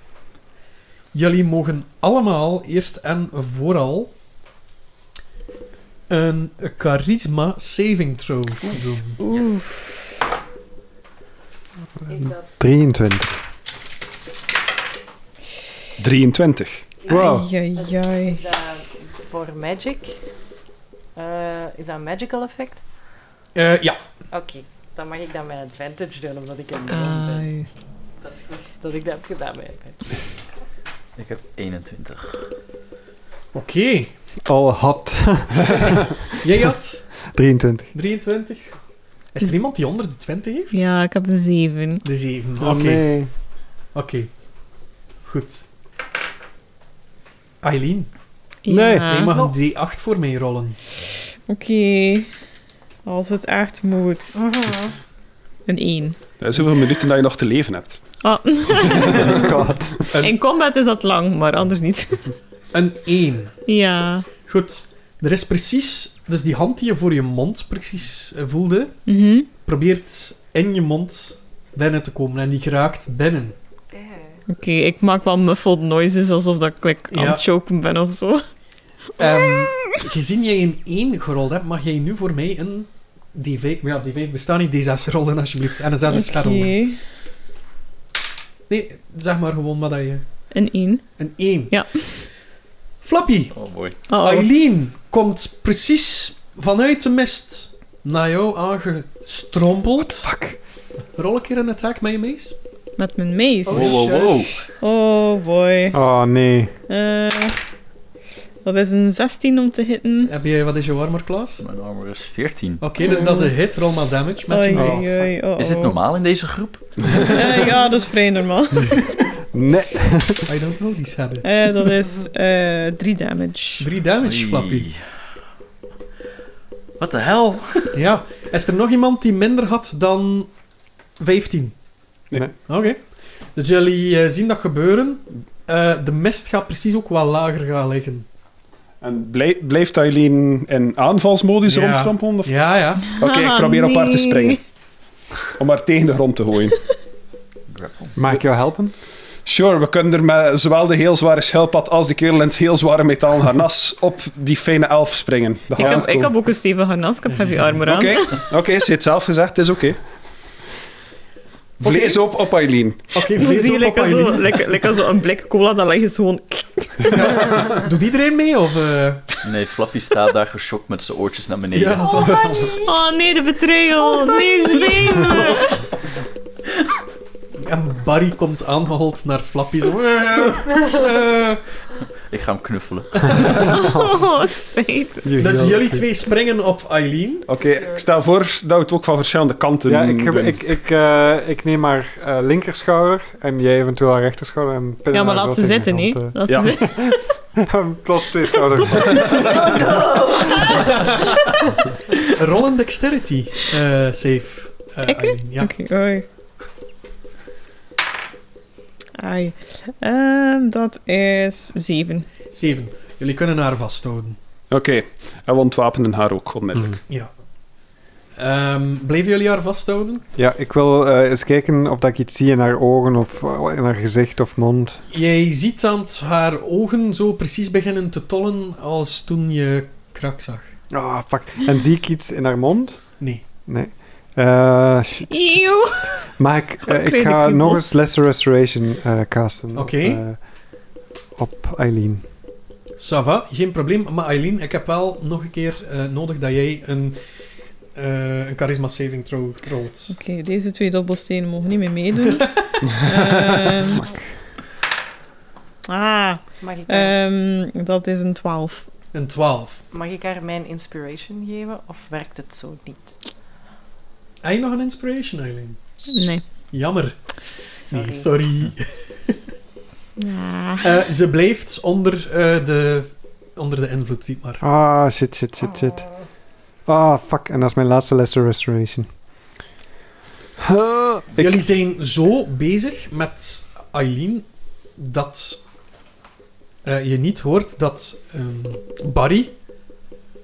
Jullie mogen allemaal eerst en vooral een charisma saving throw doen. Oef. Ik dat. 23. 23. Wow. Is dat voor magic? Eh, is dat een magical effect? Eh, ja, Oké, dan mag ik dat met advantage doen, omdat ik Ah. een bron ben. Ai. Dat is goed dat ik dat heb gedaan bij bij- Ik heb 21. oké. All hot. Jij had 23. 23. Is er iemand die onder de 20 heeft? Ja, ik heb een 7. De 7. Oké, Oh nee. oké. Goed. Eileen, Nee. Ja. jij mag een D8 voor mij rollen. Oké. Als het echt moet. Mhm. Een 1. Dat is hoeveel minuten dat je nog te leven hebt. Ah. God. In combat is dat lang, maar anders niet. Een 1. ja. Goed. Er is precies... Dus die hand die je voor je mond precies eh, voelde, Mhm. probeert in je mond binnen te komen en die geraakt binnen. Oké, ik maak wel muffled noises alsof dat ik like, aan Ja. het choken ben of zo. Ehm, gezien jij een 1 gerold hebt, mag jij nu voor mij een D5... Maar ja, D5 bestaat niet, D6 rollen alsjeblieft. En een 6 is Oké. rollen. Nee, zeg maar gewoon wat dat je... Een 1. Een 1. Ja. Flappy, Oh boy. Oh, Eileen komt precies vanuit de mist naar jou aangestrompeld. Fuck. Rol een keer een attack met je mees. met mijn mees. Oh, Oh, boy. Oh nee. Eh, dat is een 16 om te hitten. Heb je, wat is je armor class? Oké, Mijn armor is 14. dus dat is een hit. Rol maar damage met je Oei, mees. oei, oei, oh, Is dit oh. normaal in deze groep? Eh, ja, dat is vrij normaal. Nee. I don't know these habits. Eh, dat is eh 3 damage. Drie damage, Oh, Flappy. Wat de hel? Ja. Is er nog iemand die minder had dan 15? Nee. Oké. Dus jullie eh, zien dat gebeuren. Eh, de mist gaat precies ook wel lager gaan liggen. En blij- blijft Eileen in aanvalsmodus Ja. rondstrampelen? Of... Ja, ja. Oké, ik probeer op haar te nee. springen. Om haar tegen de grond te gooien. Grapple. Mag ik jou helpen? Sure, we kunnen er met zowel de heel zware schelpad als de kerel in het heel zware metalen harnas op die fijne elf springen. Dat Ik gaat heb, ik goed heb ook een stevig harnas, ik heb heavy armor aan. komen. Oké, oké, ze heeft zelf gezegd, het is oké. Vlees op op Eileen. Oké, Dan vlees zie je op op lekker zo, Eileen. lekker, lekker zo een blik cola, dat leg je gewoon... Doet iedereen mee? Of, eh? Nee, Flappy staat daar geschokt met zijn oortjes naar beneden. Ja, zo. Oh nee, de betrayal! Nee, zweem me! En Barry komt aangehold naar Flappy. Zo. Eh, eh. Ik ga hem knuffelen. Oh, het spijt. Dus jullie twee springen op Eileen. Oké, ik stel voor dat we het ook van verschillende kanten Ja, ik, doen. ik, ik, eh, ik neem maar eh, linkerschouder en jij eventueel haar rechterschouder. En pin Ja, haar maar laat wel ze tegen zitten, de hè. grond, Laat ze ja. zitten. eh. Plus twee schouders. Roll een dexterity eh, save. eh, Ik? Eileen. Ja. Oké, oei. Ai. Ehm, dat is 7. Zeven. Jullie kunnen haar vasthouden. Oké, en we ontwapenen haar ook onmiddellijk. Ja. Ehm, bleven jullie haar vasthouden? Ja, ik wil eh, eens kijken of dat ik iets zie in haar ogen of eh, in haar gezicht of mond. Jij ziet dat haar ogen zo precies beginnen te tollen als toen je krak zag. Ah, fuck. En zie ik iets in haar mond? Nee. Nee. Eh, shit. Eeuw! maar ik, eh, ik Kreeg ga ik die nog bos. eens Lesser Restoration eh, casten. op, Oké. eh, Op Eileen. Sava, geen probleem. Maar Eileen, ik heb wel nog een keer eh, nodig dat jij een, eh, een charisma saving throw rolt. Oké, deze twee dobbelstenen mogen niet meer meedoen. Ehm, ah, Mag ik Eh. ehm, dat is een 12. Een 12. Mag ik haar mijn inspiration geven of werkt het zo niet? Heb je nog een inspiration, Eileen? Nee. Jammer. Sorry. Nee, sorry. Ja. Eh, ze blijft onder, eh, de, onder de invloed, niet maar. Ah, shit, shit, shit, shit. Ah, fuck. En dat is mijn laatste lesser restoration. Ah, ik- Jullie zijn zo bezig met Eileen dat eh, je niet hoort dat ehm, Barry